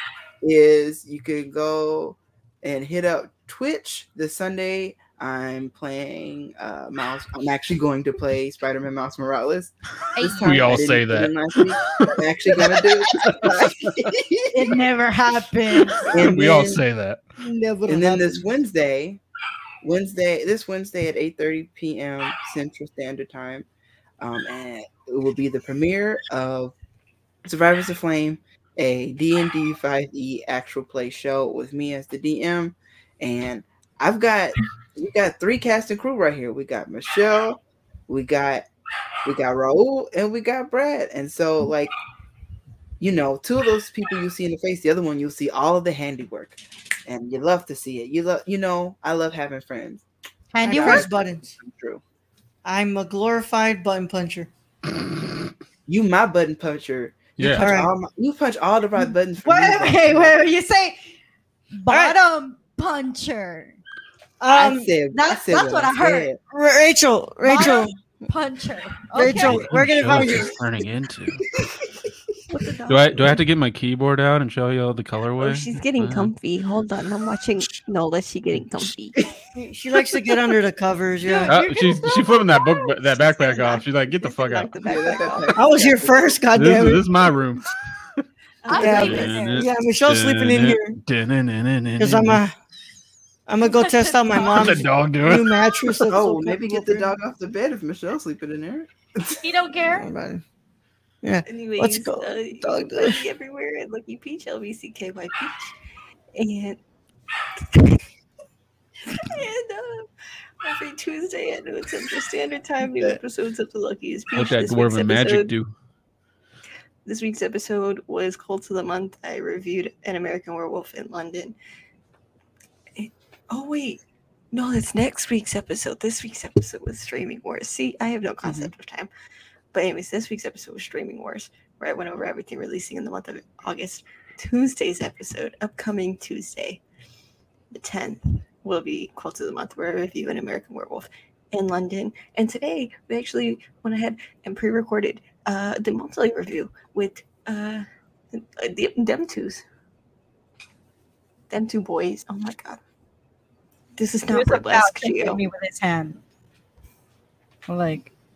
is you can go and hit up Twitch this Sunday. I'm playing uh, Miles. I'm actually going to play Spider-Man Miles Morales. This We all didn't say put in that. last week. I'm actually gonna do it. It never happened. And we all then- say that. and then this Wednesday, Wednesday, this Wednesday at 8:30 p.m. Central Standard Time, um, and it will be the premiere of Survivors of Flame, a D&D 5e E actual play show with me as the DM, and I've got we got three cast and crew right here. We got Michelle, we got we got Raul, and we got Brad, and so like. You know, two of those people you see in the face, the other one you'll see all of the handiwork and you love to see it. You love, you know, I love having friends. And you you were- press buttons. True. I'm a glorified button puncher. You my button puncher. You Yeah. punch Alright. all my, you punch all the right buttons. for me, Wait, Rob. wait, wait. You say bottom puncher. I Um, said, That's, I said that's what I heard. said. Ra- Rachel, Rachel, Bottom puncher. Okay. Rachel, where can I Show us find you? who's turning into. do I do I have to get my keyboard out and show you all the colorway? Oh, she's getting Uh, comfy. Hold on, I'm watching Nola. She getting comfy. She- She likes to get under the covers. Yeah. uh, she's she flipping that book that backpack off. She's like, get the fuck out. Yeah, that- that- that- I was here first. God This, damn this it. is my room. I'm Yeah, sleeping there. yeah, Michelle's sleeping in here because I'm a. I'm gonna go test out my What's the mom's dog new doing? mattress. That's oh, so maybe get the dog off the bed if Michelle's sleeping in there. He don't care. comfortable. Yeah. Anyways, Let's go. Uh, Dog dog day. everywhere at Lucky Peach, LBCK by Peach, and and uh, Every Tuesday at noon Central Standard Time, new episodes of The Luckiest Peach. What that This week's dwarven magic episode- do? This week's episode was Cults of the Month. I reviewed An American Werewolf in London. Eh, Oh, wait. No, that's next week's episode. This week's episode was Streaming Wars. See, I have no concept of time. But, anyways, this week's episode was Streaming Wars, where I went over everything releasing in the month of August. Tuesday's episode, upcoming Tuesday, the 10th, will be Cults of the Month, where I review An American Werewolf in London. And today, we actually went ahead and pre recorded uh, the monthly review with uh, the, them twos. Them two boys. Oh my god. This is He not was about burlesque, to hit Gio. me with his hand. Like,